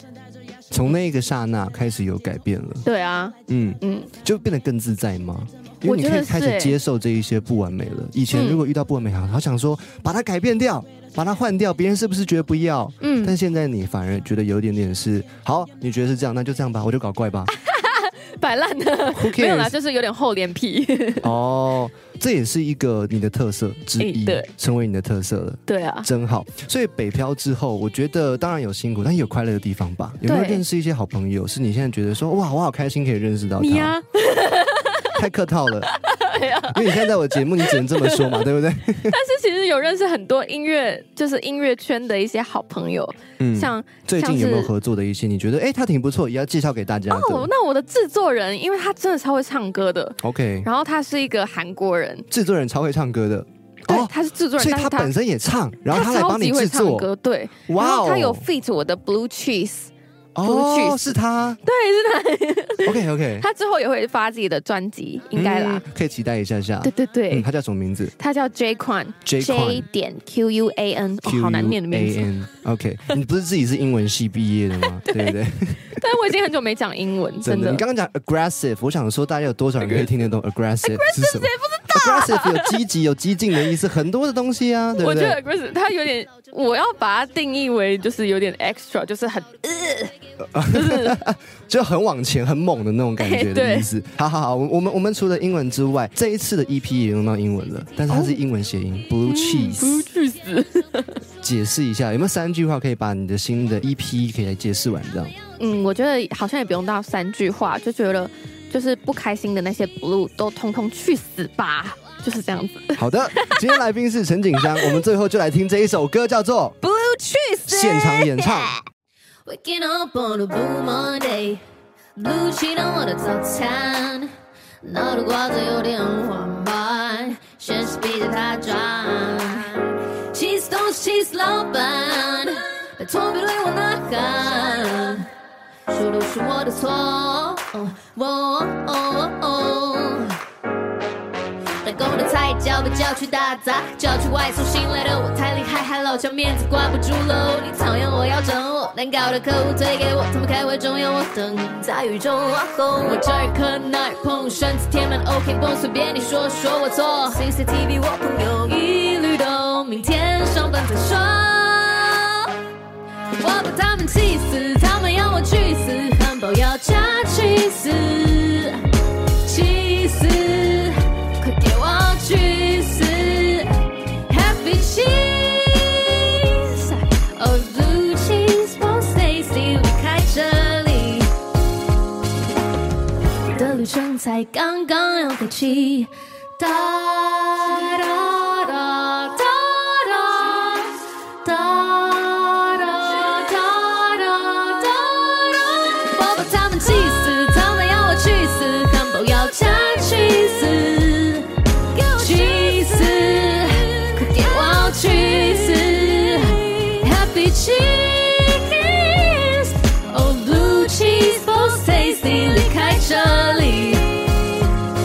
从那一个刹那开始有改变了，对啊，嗯，嗯，就变得更自在吗？因我为你觉可得以开是始欸接受这一些不完美了。以前嗯如果遇到不完美，好好想说把它改变掉，把它换掉，别人是不是觉得不要？但嗯，现在你反而觉得有一点点是好，你觉得是这样，那就这样吧，我就搞 怪吧。摆烂的， Who 没有啦， cares？就是有点厚脸皮。 哦，这也是一个你的特色之哎一，对成为你的特色了。对啊，真好。所以北漂之后，我觉得当然有辛苦，但也有快乐的地方吧。有没有对认识一些好朋友？是你现在觉得说哇，我好开心可以认识到他，你呀、 太客套了。因为你现在在我节目，你只能这么 说嘛，对不对？但是其实有认识很多音乐，就是音乐圈的一些好朋友，嗯像最近像有没有是合作的一些你觉得哎、他挺不错，也要介绍给大家的。哦，那我的制作人，因为他真的超会唱歌的， OK，然后他是一个韩国人，制作人超会唱歌的，对，哦他是制作人，所以但是他本身也唱，然后他来超帮你级会制唱作。歌，对，然哇后哦，他有 feat 我的 Blue Cheese，哦， Bluetooth 是他，嗯对，是他。OK OK，他之后也会发自己的专辑，应该啦，嗯，可以期待一下下对。对嗯，对，他叫什么名字他叫 J Quan。 ？J Quan J 点 Q U A N，哦 Q 好难念的名字。 字。OK，你不是自己是英文系毕业的吗？对不对？但是我已经很久没讲英文，真真的，的你。刚刚讲 aggressive，我想说大家有多少人可以听得懂 aggressive 是什么？aggressive 有积极、有激进的意思，很多的东西啊，对啊我不觉对得 g r a c e 他有点，我要把它定义为就是有点 extra，就是很呃 就很往前、很猛的那种感觉 的对意思。好好好，我我们我们除了英文之外，这一次的 EP 也用到英文了，但是哦它是英文谐音 blue 不 cheese。去死。解释一下，有没有三句话可以把你的新的 EP 可以来解释完？这样嗯，我觉得好像也不用到三句话，就觉得就是不开心的那些 blue 都通通去死吧，就是这样子。好的，今天来宾是陈景香，我们最后就来听这一首歌，叫做 Blue cheese，现场演唱。 Waking up on a blue Monday，blue 起了我的早餐，闹得瓜子有点缓慢，现实逼着他转。Cheese 东西 cheese 老板，拜托别对我呐喊，说都是我的错，我、打工的菜叫被叫去打杂，叫去外送，新来的我太厉害，还老将面子挂不住喽。你讨厌我要整我，难搞的客户推给我，他们开会总要我等，在雨中挖空，啊我这儿磕那儿碰，身子贴满 OK 绷，随便你说说我错。CCTV 我朋友一律都明天上班再说。我把他们气死，他们要我去死，汉堡要加气死，气死，快给我去死！Happy 才刚刚要开启。哒哒哒哒哒哒哒哒哒哒哒，我把他们气死，他们要我去死，他们都要他去死，去死，快点我去死，Happy Cheese。Oh, blue cheese, both tasty，离开这里，